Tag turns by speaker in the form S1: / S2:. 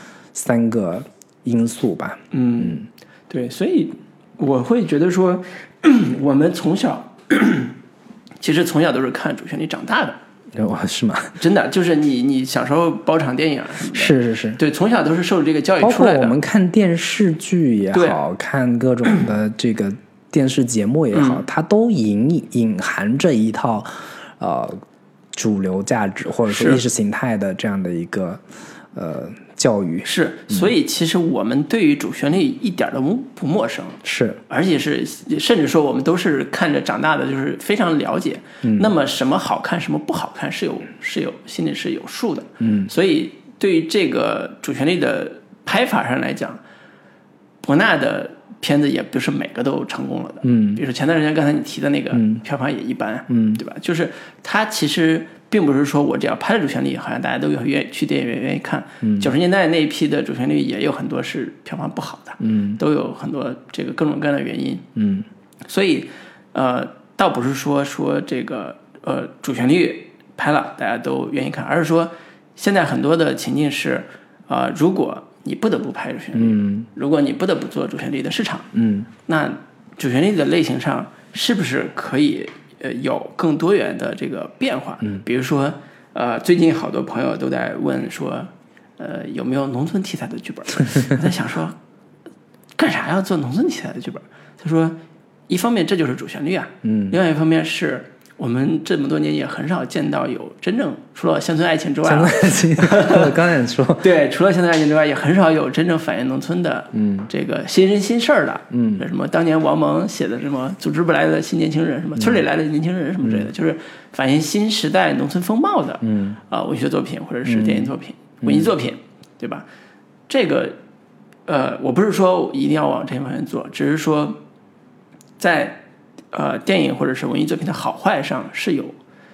S1: 三个因素吧。
S2: 嗯，对，所以我会觉得说， 我们从小 其实从小都是看主旋律长大的，
S1: 哦，是吗？
S2: 真的就是你你小时候包场电影啊什么的，
S1: 是是是，
S2: 对，从小都是受这个教育
S1: 包
S2: 出
S1: 括
S2: 来
S1: 我
S2: 的。
S1: 们看电视剧也
S2: 对
S1: 好看各种的这个电视节目也
S2: 嗯
S1: 好，它都隐隐含着一套呃主流价值或者说
S2: 是
S1: 意识形态的这样的一个呃教育。
S2: 是，所以其实我们对于主旋律一点儿都不陌生，
S1: 是，
S2: 而且是甚至说我们都是看着长大的，就是非常了解。
S1: 嗯
S2: 那么什么好看，什么不好看，是有是有心里是有数的。
S1: 嗯，
S2: 所以对于这个主旋律的拍法上来讲，博纳的片子也不是每个都成功了的。
S1: 嗯
S2: 比如说前段时间刚才你提的那个，票房也一般，嗯，对吧？就是它其实并不是说我只要拍了主旋律，好像大家都有愿意去电影院愿意看。
S1: 嗯
S2: 九十、年代那一批的主旋律也有很多是票房不好的，
S1: 嗯
S2: 都有很多这个各种各样的原因。
S1: 嗯
S2: 所以，呃，倒不是说说这个呃主旋律拍了大家都愿意看，而是说现在很多的情境是，呃，如果你不得不拍主旋律，
S1: 嗯
S2: 如果你不得不做主旋律的市场，
S1: 嗯
S2: 那主旋律的类型上是不是可以呃有更多元的这个变化？嗯，比如说呃，最近好多朋友都在问说，呃，有没有农村题材的剧本？ 我在想说，干啥要做农村题材的剧本？他说，一方面这就是主旋律啊，
S1: 嗯
S2: 另外一方面是我们这么多年也很少见到有真正除了乡村爱情之外啊，
S1: 相关性，我刚想说，
S2: 对，除了乡村爱情之外，也很少有真正反映农村的，嗯，这个新人新事儿的，嗯，什么当年王蒙写的什么组织部来的新年轻人，什么村里来的年轻人，什么之类的，就是反映新时代农村风貌的，嗯，啊、文学作品或者是电影作品、文艺作品，对吧？这个，呃，我不是说一定要往这些方面做，只是说在呃电影或者是文艺作品的好坏上是有